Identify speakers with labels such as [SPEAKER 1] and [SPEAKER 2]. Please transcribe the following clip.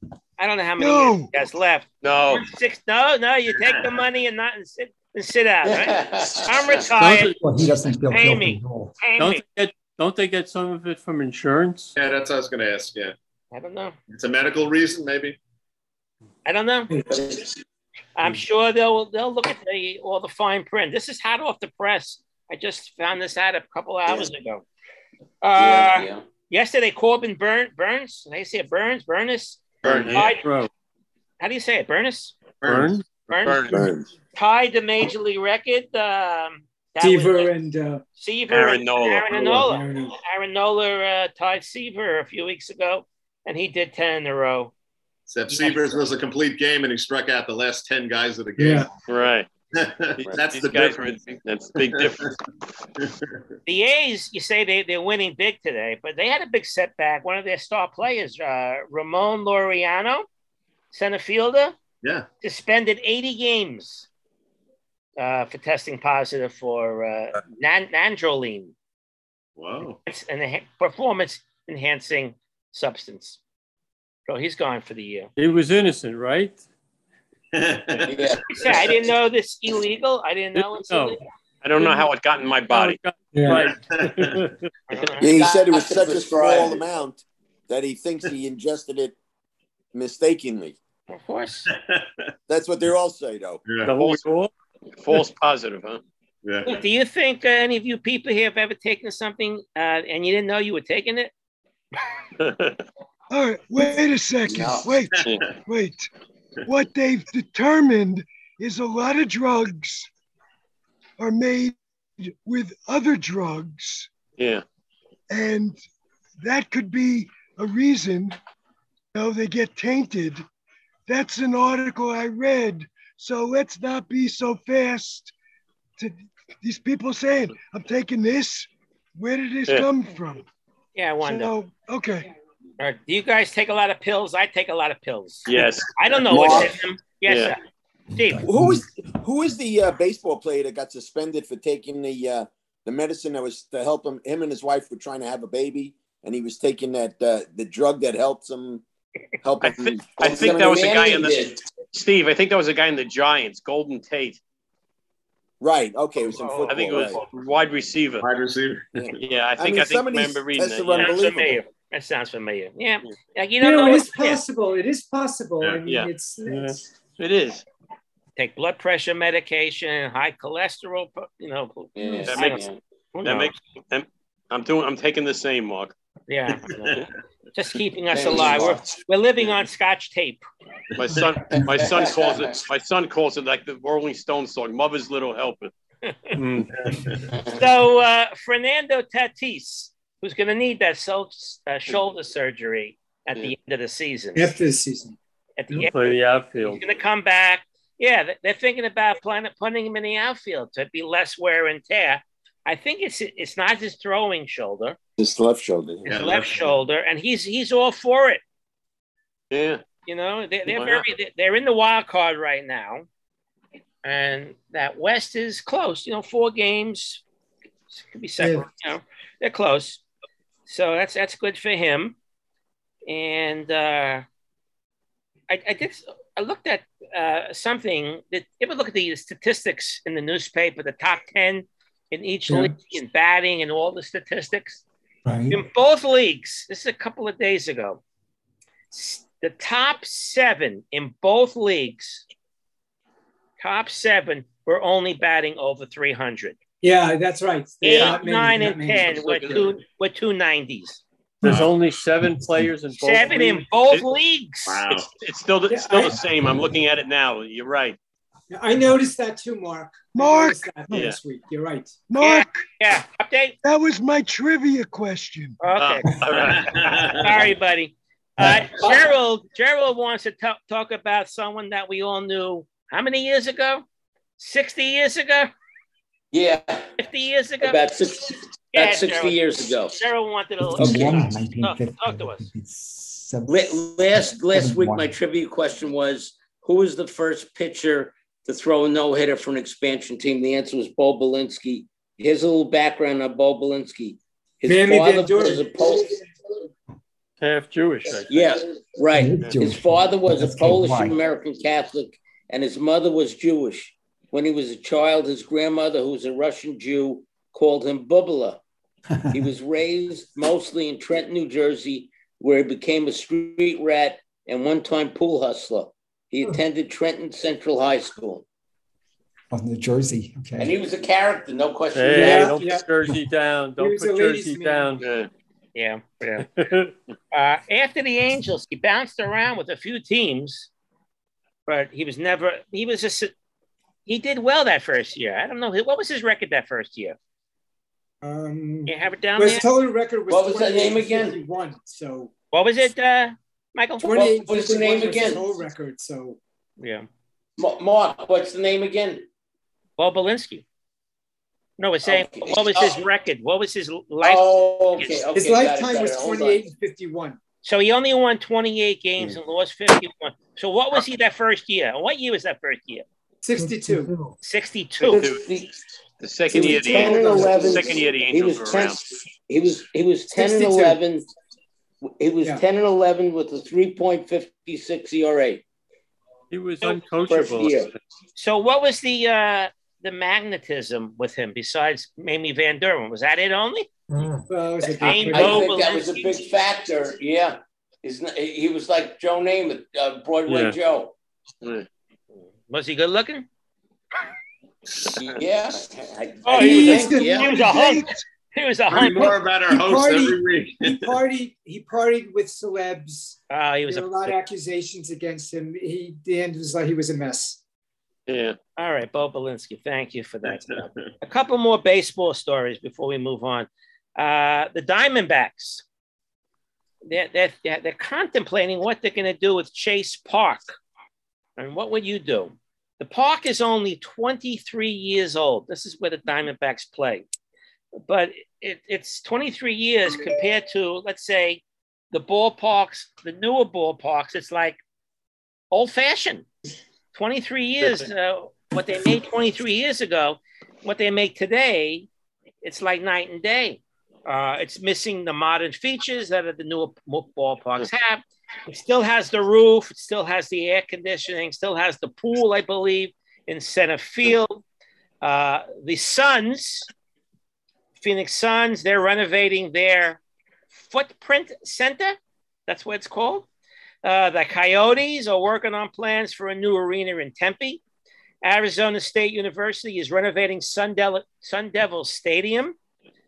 [SPEAKER 1] I don't know how many
[SPEAKER 2] No.
[SPEAKER 1] years you guys left.
[SPEAKER 3] No.
[SPEAKER 1] Six? No, no. You take the money and not and sit and sit out. Right? I'm
[SPEAKER 4] Don't
[SPEAKER 1] retired.
[SPEAKER 5] Well, he doesn't feel
[SPEAKER 1] Pay
[SPEAKER 5] guilty
[SPEAKER 1] me.
[SPEAKER 5] at all.
[SPEAKER 1] Pay
[SPEAKER 4] Don't
[SPEAKER 1] me.
[SPEAKER 4] they get don't they get some of it from insurance?
[SPEAKER 6] Yeah, that's what I was going to ask. Yeah.
[SPEAKER 1] I don't know.
[SPEAKER 6] It's a medical reason, maybe.
[SPEAKER 1] I don't know. I'm sure they'll they'll look at the all the fine print. This is hot off the press. I just found this out a couple hours ago. Uh,
[SPEAKER 7] yeah, yeah.
[SPEAKER 1] Yesterday, Corbin Burn, Burns. They say it Burns, Burnus.
[SPEAKER 3] Burn.
[SPEAKER 1] Tied,
[SPEAKER 4] Bro,
[SPEAKER 1] how do you say it? Burnus.
[SPEAKER 4] burn.
[SPEAKER 1] Burns
[SPEAKER 3] Burn.
[SPEAKER 8] Burns.
[SPEAKER 1] tied the major league record. Um, that was-
[SPEAKER 9] Seaver and uh,
[SPEAKER 1] Seaver
[SPEAKER 3] Aaron
[SPEAKER 1] and
[SPEAKER 3] Nola.
[SPEAKER 1] Aaron Nola.
[SPEAKER 9] Aaron-
[SPEAKER 1] Aaron Nola uh, tied Seaver a few weeks ago, and he did ten in a row.
[SPEAKER 6] Except
[SPEAKER 1] Yeah.
[SPEAKER 6] Severs was a complete game and he struck out the last 10 guys of the game.
[SPEAKER 9] yeah,
[SPEAKER 3] Right.
[SPEAKER 6] that's
[SPEAKER 3] These
[SPEAKER 6] the
[SPEAKER 3] guys
[SPEAKER 6] difference.
[SPEAKER 3] are- That's the big difference.
[SPEAKER 1] The A's, you say they, they're winning big today, but they had a big setback. One of their star players, uh, Ramon Laureano, center fielder,
[SPEAKER 6] Yeah.
[SPEAKER 1] suspended 80 games uh, for testing positive for uh, nan- nandrolene,
[SPEAKER 6] Wow.
[SPEAKER 1] It's an enha- performance enhancing substance. So he's gone for the year.
[SPEAKER 4] He was innocent, right?
[SPEAKER 7] Yeah.
[SPEAKER 1] I said, I didn't know this illegal. I didn't know it's
[SPEAKER 4] No.
[SPEAKER 1] illegal.
[SPEAKER 3] I don't know how it got in my body.
[SPEAKER 9] yeah.
[SPEAKER 4] Right.
[SPEAKER 1] I don't know.
[SPEAKER 8] Yeah, he said it was
[SPEAKER 7] Doctor
[SPEAKER 8] such a small
[SPEAKER 7] prescribed it.
[SPEAKER 8] amount that he thinks he ingested it mistakenly.
[SPEAKER 1] Of course.
[SPEAKER 8] That's what they all say, though.
[SPEAKER 6] yeah.
[SPEAKER 4] The whole ball?
[SPEAKER 3] False positive, huh?
[SPEAKER 6] Yeah.
[SPEAKER 1] Look, do you think uh, any of you people here have ever taken something uh, and you didn't know you were taking it?
[SPEAKER 2] All right, wait a second.
[SPEAKER 10] No.
[SPEAKER 2] Wait, wait. What they've determined is a lot of drugs are made with other drugs,
[SPEAKER 3] Yeah.
[SPEAKER 2] and that could be a reason you know, they get tainted. That's an article I read. So let's not be so fast to these people saying, I'm taking this. Where did this
[SPEAKER 1] Yeah.
[SPEAKER 2] come from?
[SPEAKER 1] Yeah, I wonder.
[SPEAKER 2] So, okay.
[SPEAKER 1] Or do you guys take a lot of pills? I take a lot of pills.
[SPEAKER 3] Yes.
[SPEAKER 1] I don't know what's in them. Yes,
[SPEAKER 8] Yeah.
[SPEAKER 1] sir. Steve.
[SPEAKER 8] Who is who is the uh, baseball player that got suspended for taking the uh, the medicine that was to help him? Him and his wife were trying to have a baby, and he was taking that uh, the drug that helps him. Help
[SPEAKER 3] I
[SPEAKER 8] him-
[SPEAKER 3] think I
[SPEAKER 8] helps
[SPEAKER 3] think
[SPEAKER 8] him
[SPEAKER 3] that was a guy in
[SPEAKER 8] end
[SPEAKER 3] the
[SPEAKER 8] it.
[SPEAKER 3] Steve. I think that was a guy in the Giants, Golden Tate.
[SPEAKER 8] Right. Okay. It was in
[SPEAKER 3] Oh, I
[SPEAKER 8] football.
[SPEAKER 3] think it was
[SPEAKER 8] right.
[SPEAKER 3] wide receiver.
[SPEAKER 6] Wide receiver.
[SPEAKER 3] Yeah, I
[SPEAKER 8] I
[SPEAKER 3] think I,
[SPEAKER 8] mean,
[SPEAKER 3] think
[SPEAKER 8] somebody's-
[SPEAKER 3] remember reading
[SPEAKER 8] that's
[SPEAKER 3] that.
[SPEAKER 8] the
[SPEAKER 3] yeah.
[SPEAKER 8] run-
[SPEAKER 1] Sounds
[SPEAKER 8] Unbelievable.
[SPEAKER 1] familiar. That sounds familiar. Yeah. Like, you
[SPEAKER 9] You
[SPEAKER 1] don't
[SPEAKER 9] know,
[SPEAKER 1] know
[SPEAKER 9] it
[SPEAKER 1] what
[SPEAKER 9] is possible. It is possible. I mean,
[SPEAKER 1] Yeah.
[SPEAKER 9] it's, it's
[SPEAKER 3] It is.
[SPEAKER 1] Take blood pressure medication, high cholesterol, you know.
[SPEAKER 3] Yeah, that
[SPEAKER 1] I don't-
[SPEAKER 3] makes-
[SPEAKER 1] who
[SPEAKER 3] That
[SPEAKER 1] knows?
[SPEAKER 3] makes, I'm, I'm doing. I'm taking the same, Mark.
[SPEAKER 1] Yeah. Just keeping us
[SPEAKER 3] Thanks,
[SPEAKER 1] alive. We're,
[SPEAKER 3] Mark.
[SPEAKER 1] we're living on scotch tape.
[SPEAKER 3] My son. My son calls it. My son calls it like the Rolling Stones song, "Mother's Little Helper." Hmm.
[SPEAKER 1] So uh, Fernando Tatis, who's going to need that self, uh, shoulder surgery at the end of the season.
[SPEAKER 9] after the season.
[SPEAKER 1] At the
[SPEAKER 4] He'll
[SPEAKER 1] end,
[SPEAKER 4] play the
[SPEAKER 1] he's
[SPEAKER 4] outfield.
[SPEAKER 1] going to come back. Yeah, they- they're thinking about playing, putting him in the outfield to be less wear and tear. I think it's it's not his throwing shoulder,
[SPEAKER 8] His left shoulder.
[SPEAKER 1] his left shoulder, and he's he's all for it.
[SPEAKER 3] Yeah.
[SPEAKER 1] You know, they, they're
[SPEAKER 3] Why
[SPEAKER 1] very
[SPEAKER 3] not?
[SPEAKER 1] they- they're in the wild card right now, and that West is close. You know, four games could be separate. You know, they're close, so that's that's good for him. And uh, I, I did I looked at uh, something that if you look at the statistics in the newspaper, the top ten in each
[SPEAKER 5] Yeah.
[SPEAKER 1] league in batting and all the statistics
[SPEAKER 5] right?
[SPEAKER 1] in both leagues. This is a couple of days ago. S- The top seven in both leagues, top seven were only batting over 300.
[SPEAKER 9] Yeah, that's right.
[SPEAKER 1] Eight,
[SPEAKER 9] There's not many-
[SPEAKER 1] nine,
[SPEAKER 9] not
[SPEAKER 1] and
[SPEAKER 9] many.
[SPEAKER 1] ten were two were two nineties.
[SPEAKER 4] There's only seven players in both.
[SPEAKER 1] Seven in
[SPEAKER 4] leagues.
[SPEAKER 1] both
[SPEAKER 4] It-
[SPEAKER 1] leagues.
[SPEAKER 3] It's, it's still. The, it's still the same. I'm looking at it now. You're right.
[SPEAKER 9] I noticed that too, Mark.
[SPEAKER 2] Mark!
[SPEAKER 3] Yeah.
[SPEAKER 9] This week, you're right.
[SPEAKER 2] Mark,
[SPEAKER 1] Yeah. Update.
[SPEAKER 2] that was my trivia question.
[SPEAKER 1] Okay.
[SPEAKER 3] all right.
[SPEAKER 1] Sorry, buddy. Uh, Gerald. Gerald wants to ta- talk about someone that we all knew. How many years ago? Sixty years ago?
[SPEAKER 7] Yeah,
[SPEAKER 1] Fifty years ago?
[SPEAKER 7] about six, about 60
[SPEAKER 1] Gerald.
[SPEAKER 7] years ago.
[SPEAKER 1] Gerald wanted to
[SPEAKER 7] Okay.
[SPEAKER 5] One,
[SPEAKER 1] talk,
[SPEAKER 5] 1950.
[SPEAKER 1] talk to us.
[SPEAKER 7] La- Last last
[SPEAKER 5] Seven
[SPEAKER 7] week,
[SPEAKER 5] one.
[SPEAKER 7] my trivia question was: Who was the first pitcher to throw a no hitter for an expansion team? The answer was Bo Belinsky. Here's a little background on Bo Belinsky. His
[SPEAKER 9] Mammy Van
[SPEAKER 7] father
[SPEAKER 9] Doren.
[SPEAKER 7] was a Polish.
[SPEAKER 4] half Jewish. I think.
[SPEAKER 7] Yeah, right.
[SPEAKER 4] Yeah.
[SPEAKER 7] His father was
[SPEAKER 5] That's
[SPEAKER 7] a
[SPEAKER 5] good.
[SPEAKER 7] Polish
[SPEAKER 5] Why?
[SPEAKER 7] American Catholic, and his mother was Jewish. When he was a child, his grandmother, who was a Russian Jew, called him Bubala. He was raised mostly in Trenton, New Jersey, where he became a street rat and one time pool hustler. He attended Trenton Central High School.
[SPEAKER 5] On New Jersey, okay.
[SPEAKER 7] And he was a character, no question.
[SPEAKER 4] Hey,
[SPEAKER 9] Yeah,
[SPEAKER 4] don't
[SPEAKER 9] yeah.
[SPEAKER 4] put Jersey down. Don't
[SPEAKER 9] was a
[SPEAKER 4] put
[SPEAKER 9] ladies'
[SPEAKER 4] Jersey
[SPEAKER 9] man.
[SPEAKER 4] down.
[SPEAKER 3] Yeah.
[SPEAKER 1] Yeah, yeah. uh, after the Angels, he bounced around with a few teams, but he was never. He was just. He did well that first year. I don't know what was his record that first year.
[SPEAKER 9] Um,
[SPEAKER 1] You have it down
[SPEAKER 9] his
[SPEAKER 1] there.
[SPEAKER 9] total record was
[SPEAKER 7] What was that
[SPEAKER 9] 28
[SPEAKER 7] name again?
[SPEAKER 9] 51, so
[SPEAKER 1] What was it, uh, Michael?
[SPEAKER 9] 28
[SPEAKER 7] What was the name
[SPEAKER 9] 51 was
[SPEAKER 7] again?
[SPEAKER 9] His whole record. So
[SPEAKER 1] Yeah,
[SPEAKER 7] Ma- Mark, what's the name again?
[SPEAKER 1] Bob Belinsky. No, it's saying
[SPEAKER 7] Okay.
[SPEAKER 1] what was his
[SPEAKER 7] Oh.
[SPEAKER 1] record? What was his life?
[SPEAKER 7] Oh, okay. okay
[SPEAKER 9] his
[SPEAKER 7] got it,
[SPEAKER 9] lifetime
[SPEAKER 7] got it.
[SPEAKER 9] was
[SPEAKER 7] Hold on.
[SPEAKER 9] 28 and 51.
[SPEAKER 1] So he only won 28
[SPEAKER 7] Hmm.
[SPEAKER 1] games and lost 51. So what was he that first year? What year was that first year?
[SPEAKER 9] 62.
[SPEAKER 1] 62.
[SPEAKER 7] Sixty-
[SPEAKER 3] The second
[SPEAKER 7] He
[SPEAKER 3] year,
[SPEAKER 7] was
[SPEAKER 3] the
[SPEAKER 7] 10 and
[SPEAKER 3] Angels.
[SPEAKER 7] 11.
[SPEAKER 3] Second year, the
[SPEAKER 7] He was
[SPEAKER 3] Angels were
[SPEAKER 7] 10
[SPEAKER 3] around.
[SPEAKER 7] He was he was 10 and
[SPEAKER 9] 62.
[SPEAKER 7] 11. He was
[SPEAKER 9] Yeah.
[SPEAKER 7] 10 and 11 with a 3.56 ERA.
[SPEAKER 4] He was
[SPEAKER 7] E First
[SPEAKER 4] uncoachable.
[SPEAKER 7] year.
[SPEAKER 1] So what was the uh the magnetism with him besides Mamie Van Derwen? Was that it only?
[SPEAKER 9] Well, it was a big
[SPEAKER 1] Name
[SPEAKER 7] I
[SPEAKER 9] record.
[SPEAKER 1] Bo
[SPEAKER 7] think that was a
[SPEAKER 1] Belinsky.
[SPEAKER 7] big factor. Yeah, He's not, he he was like Joe Namath, uh, Broadway
[SPEAKER 4] Yeah.
[SPEAKER 7] Joe.
[SPEAKER 3] Yeah.
[SPEAKER 1] Mm. Was he good looking?
[SPEAKER 7] Yeah, I,
[SPEAKER 1] Oh,
[SPEAKER 7] I
[SPEAKER 1] he
[SPEAKER 7] think,
[SPEAKER 6] Oh,
[SPEAKER 1] was-
[SPEAKER 7] yeah.
[SPEAKER 1] he was a hunk. He was a
[SPEAKER 6] Learn more about our
[SPEAKER 9] He
[SPEAKER 6] host
[SPEAKER 9] partied-
[SPEAKER 6] every week.
[SPEAKER 9] he partied. He partied with celebs.
[SPEAKER 1] Uh, he was
[SPEAKER 9] there
[SPEAKER 1] a-
[SPEAKER 9] were a lot of accusations against him. He the end was like he was a mess.
[SPEAKER 3] Yeah.
[SPEAKER 1] All right, Bo Belinsky, thank you for that. a couple more baseball stories before we move on. Uh, the Diamondbacks, they're, they're, they're, they're contemplating what they're going to do with Chase Park. And what would you do? The park is only 23 years old. This is where the Diamondbacks play. But it, it's 23 years compared to, let's say, the ballparks, the newer ballparks. It's like old fashioned. 23 years, uh, what they made 23 years ago, what they make today, it's like night and day. Uh, it's missing the modern features that are the newer mo- ballparks have. It still has the roof, it still has the air conditioning, still has the pool, I believe, in center field. Uh, the Suns, Phoenix Suns, they're renovating their footprint center. That's what it's called. Uh, the Coyotes are working on plans for a new arena in Tempe. Arizona State University is renovating Sun, Del- Sun Devil Stadium.